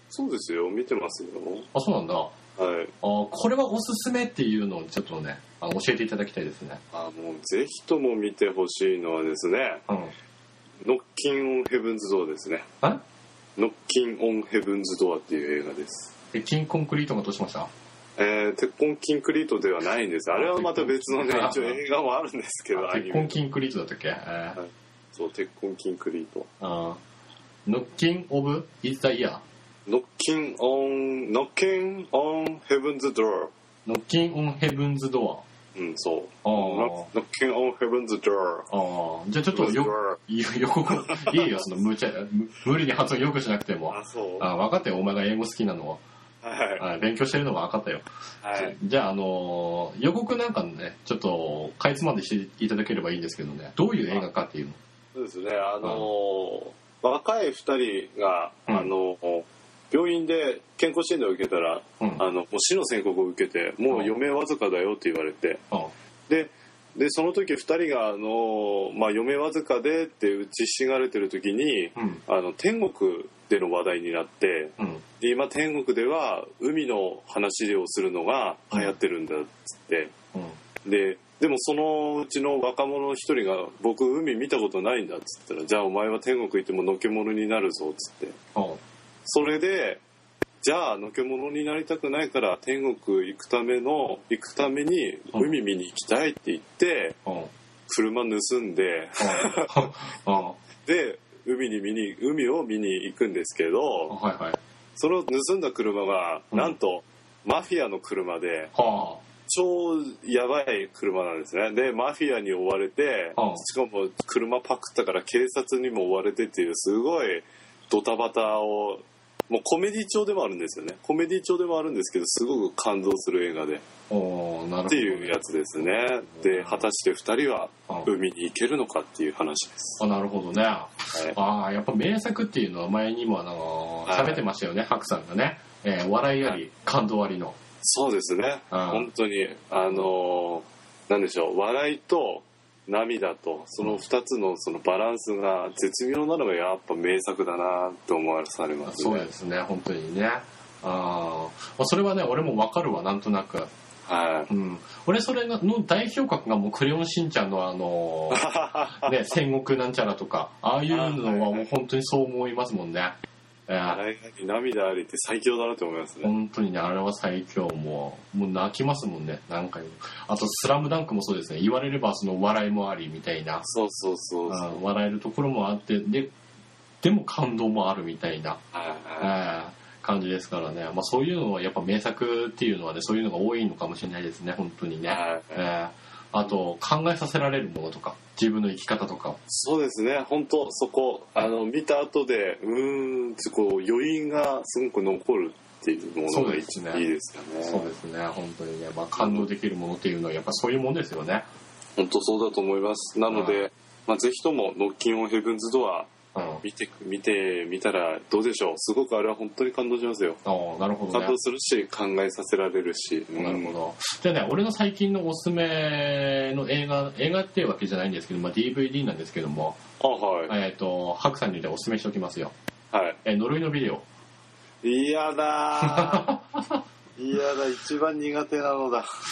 そうですよ見てますよあそうなんだあはいーこれはおすすめっていうのをちょっとねあの教えていただきたいですねあもうぜひとも見てほしいのはですねうんノッキンオンヘブンズドアですねあノッキンオンヘブンズドアっていう映画ですえキンコンクリートがどうしましたえー、鉄痕キンクリートではないんですあれはまた別のねあ一応映画もあるんですけどアニ結メ婚のキンクリートだったっけ、えーそう鉄痕キンクリートあーノッキンオブイズダイヤーノッキンオンノッキンオンヘブンズドアノッキンオンヘブンズドうんそうアノあッキンオンヘブンズドアああーじゃあちょっとよよくいいよその無茶無無理に発音よくしなくてもあそうはあー分かったよお前が英語好きなのはいはいあー勉強してるのは分かったよはいじゃあ、あのー予告なんかのねちょっとかいつまでしていただければいいんですけどねどういう映画かっていうのそうですねあのー若い2人が、うんあのー病院で健康診断を受けたら、うんあのもう死の宣告を受けてもう余命わずかだよって言われてあででその時2人が、あのーまあ、余命わずかでって打ちひしがれてる時にうんあの天国での話題になってうんで今天国では海の話をするのが流行ってるんだっつって。うんででもそのうちの若者一人が「僕海見たことないんだ」っつったら「じゃあお前は天国行ってものけ者になるぞ」っつってあそれで「じゃあのけ者になりたくないから天国行くための行くために海見に行きたい」って言って あ車盗んでああで海に見に海を見に行くんですけあどはいはいその盗んだ車がうんなんとマフィアの車では超やばい車なんですねでマフィアに追われてうんしかも車パクったから警察にも追われてっていうすごいドタバタをもうコメディ調でもあるんですよねコメディ調でもあるんですけどすごく感動する映画でっあおーなるほどていうやつですねで果たして2人はあ海に行けるのかっていう話です、あなるほどねあはい、あやっぱ名作っていうのは前にもあのーはい喋ってましたよね白さんがね、えー笑いあり感動ありのそうですねうん本当にあのーなんでしょう笑いと涙とその2つのそのバランスが絶妙なのがやっぱ名作だなと思わされますそうねですね本当にねあーまあそれはね俺もわかるわなんとなくはうん、俺それの代表格がもう「クレヨンしんちゃん」のあの ーね、戦国なんちゃらとかああいうのはもう本当にそう思いますもんね、えいー笑いあり涙ありって最強だなと思いますね本当にねあれは最強もうもう泣きますもんね何回もあと「スラムダンクもそうですね言われればその笑いもありみたいな、そうそうそうそううん笑えるところもあってででも感動もあるみたいな、はいえはいー感じですからね、まあ、そういうのはやっぱ名作っていうのはねそういうのが多いのかもしれないですね本当にね、はいえーあと考えさせられるものとか自分の生き方とかそうですね本当そこあの見た後でうーんってこう余韻がすごく残るっていうものがいいそうですねですよそうねですね本当にね、まあ、感動できるものっていうのはやっぱそういうもんですよね本当そうだと思いますなので、まあ、ぜひとも「ノッキンオンヘブンズ・ドア」うん見て見てみたらどうでしょうすごくあれは本当に感動しますよああなるほどね感動するし考えさせられるし、なるほどじゃあね俺の最近のおすすめの映画映画っていうわけじゃないんですけど、まあ、DVD なんですけども、どあはいえっと白さんにでおすすめしておきますよ、はいえー呪いのビデオ嫌だ ー嫌だ一番苦手なのだ